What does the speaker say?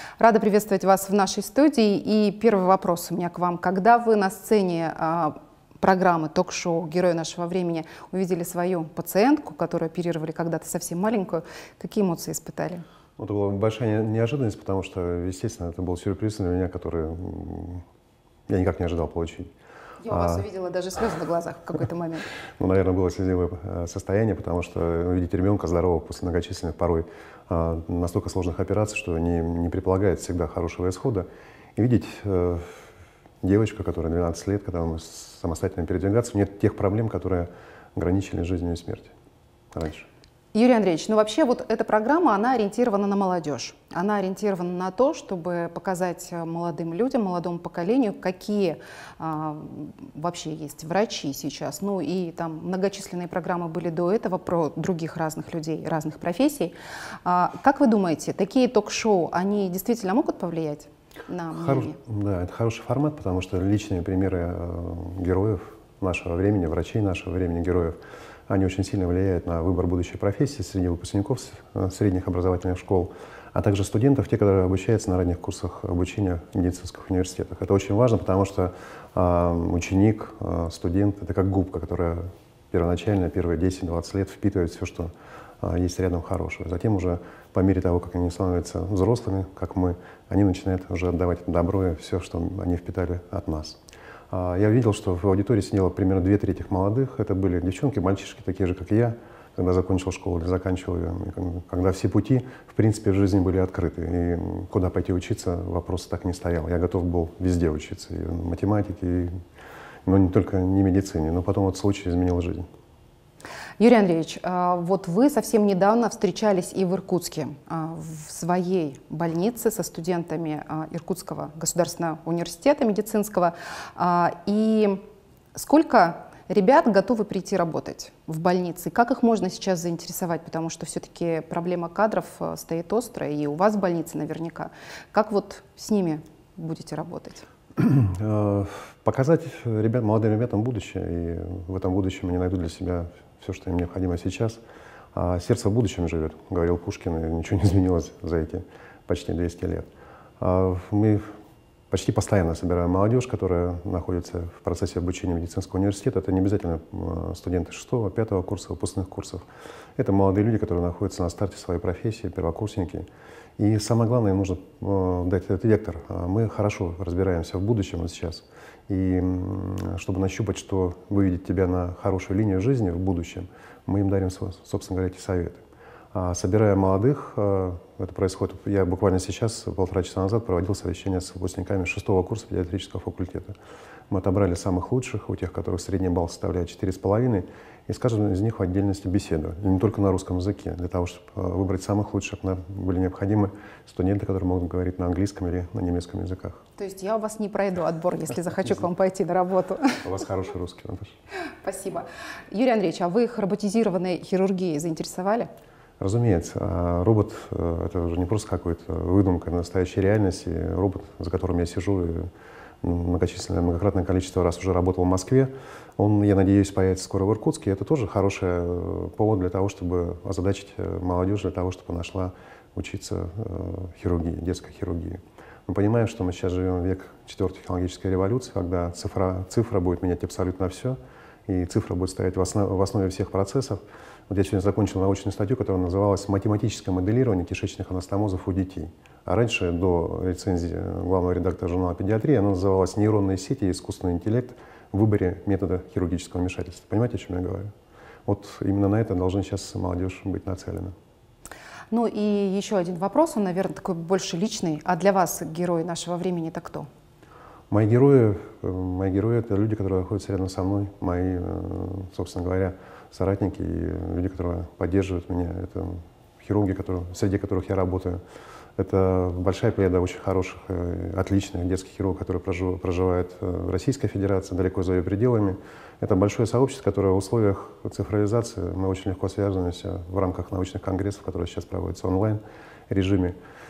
Рада приветствовать вас в нашей студии. И первый вопрос у меня к вам. Когда вы на сцене а, программы ток-шоу «Герои нашего времени» увидели свою пациентку, которую оперировали когда-то совсем маленькую, какие эмоции испытали? Ну, это была большая неожиданность, потому что, естественно, это был сюрприз для меня, который я никак не ожидал получить. Я у вас а... увидела даже слезы на глазах в какой-то момент. Ну, наверное, было слезливое э, состояние, потому что увидеть ребенка здорового после многочисленных порой а, настолько сложных операций, что не, не предполагает всегда хорошего исхода. И видеть э, девочку, которая 12 лет, когда мы самостоятельно передвигаться, нет тех проблем, которые ограничили жизнью и смертью раньше. Юрий Андреевич, ну вообще вот эта программа, она ориентирована на молодежь. Она ориентирована на то, чтобы показать э, молодым людям, молодому поколению, какие а, вообще есть врачи сейчас. Ну и там многочисленные программы были до этого про других разных людей, разных профессий. А, как вы думаете, такие ток-шоу, они действительно могут повлиять на Хорош, Да, это хороший формат, потому что личные примеры э, героев нашего времени, врачей нашего времени, героев – они очень сильно влияют на выбор будущей профессии среди выпускников э, средних образовательных школ, а также студентов, те, которые обучаются на ранних курсах обучения в медицинских университетах. Это очень важно, потому что ученик, э, студент — это как губка, которая первоначально, первые 10-20 лет впитывает все, что э, есть рядом хорошего. Затем уже по мере того, как они становятся взрослыми, как мы, они начинают уже отдавать добро и все, что они впитали от нас. А, я видел, что в аудитории сидело примерно две трети молодых. Это были девчонки, мальчишки, такие же, как я, когда закончил школу или заканчивал ее. Когда все пути, в принципе, в жизни были открыты. И куда пойти учиться, вопрос так не стоял. Я готов был везде учиться, и математике, и, но не только не медицине. Но потом вот случай изменил жизнь. Юрий Андреевич, а, вот вы совсем недавно встречались и в Иркутске, а, в своей больнице со студентами а, Иркутского государственного университета медицинского. И сколько ребят готовы прийти работать в больнице? Как их можно сейчас заинтересовать? Потому что все-таки проблема кадров стоит острая, и у вас в больнице наверняка. Как вот с ними будете работать? Показать ребят, молодым ребятам будущее, и в этом будущем они найдут для себя все, что им необходимо сейчас. А сердце в будущем живет, говорил Пушкин, и ничего не изменилось за эти почти 200 лет. А мы почти постоянно собираем молодежь, которая находится в процессе обучения медицинского университета. Это не обязательно студенты 6 5 курса, выпускных курсов. Это молодые люди, которые находятся на старте своей профессии, первокурсники. И самое главное, нужно дать этот вектор. А мы хорошо разбираемся в будущем вот сейчас. И чтобы нащупать, что выведет тебя на хорошую линию жизни в будущем, мы им дарим, собственно говоря, эти советы. А собирая молодых, а, это происходит, я буквально сейчас, полтора часа назад, проводил совещание с выпускниками шестого курса педиатрического факультета. Мы отобрали самых лучших, у тех, которых средний балл составляет 4,5, и с каждым из них в отдельности беседу, и не только на русском языке. Для того, чтобы э, выбрать самых лучших, нам были необходимы студенты, которые могут говорить на английском или на немецком языках. То есть я у вас не пройду отбор, если захочу к вам пойти на работу. У вас хороший русский, Наташа. Спасибо. Юрий Андреевич, а вы их роботизированной хирургией заинтересовали? Разумеется, а робот э, — это уже не просто какая-то выдумка настоящей реальности. Робот, за которым я сижу, и многочисленное, многократное количество раз уже работал в Москве. Он, я надеюсь, появится скоро в Иркутске. Это тоже хороший э, повод для того, чтобы озадачить э, молодежь, для того, чтобы нашла учиться хирургии, детской хирургии. Мы понимаем, что мы сейчас живем в век четвертой технологической революции, когда цифра, цифра будет менять абсолютно все, и цифра будет стоять в основе, в основе всех процессов. Вот я сегодня закончил научную статью, которая называлась «Математическое моделирование кишечных анастомозов у детей». А раньше, до рецензии главного редактора журнала «Педиатрия», она называлась «Нейронные сети и искусственный интеллект в выборе метода хирургического вмешательства». Понимаете, о чем я говорю? Вот именно на это должна сейчас молодежь быть нацелена. Ну и еще один вопрос, он, наверное, такой больше личный. А для вас герой нашего времени это кто? Мои герои, э, мои герои — это люди, которые находятся рядом со мной, мои, э, собственно говоря, соратники и люди, которые поддерживают меня. Это хирурги, которые, среди которых я работаю. Это большая плеяда очень хороших, э, отличных детских хирургов, которые проживают э, в Российской Федерации, далеко за ее пределами. Это большое сообщество, которое в условиях цифровизации мы очень легко связываемся в рамках научных конгрессов, которые сейчас проводятся онлайн режиме.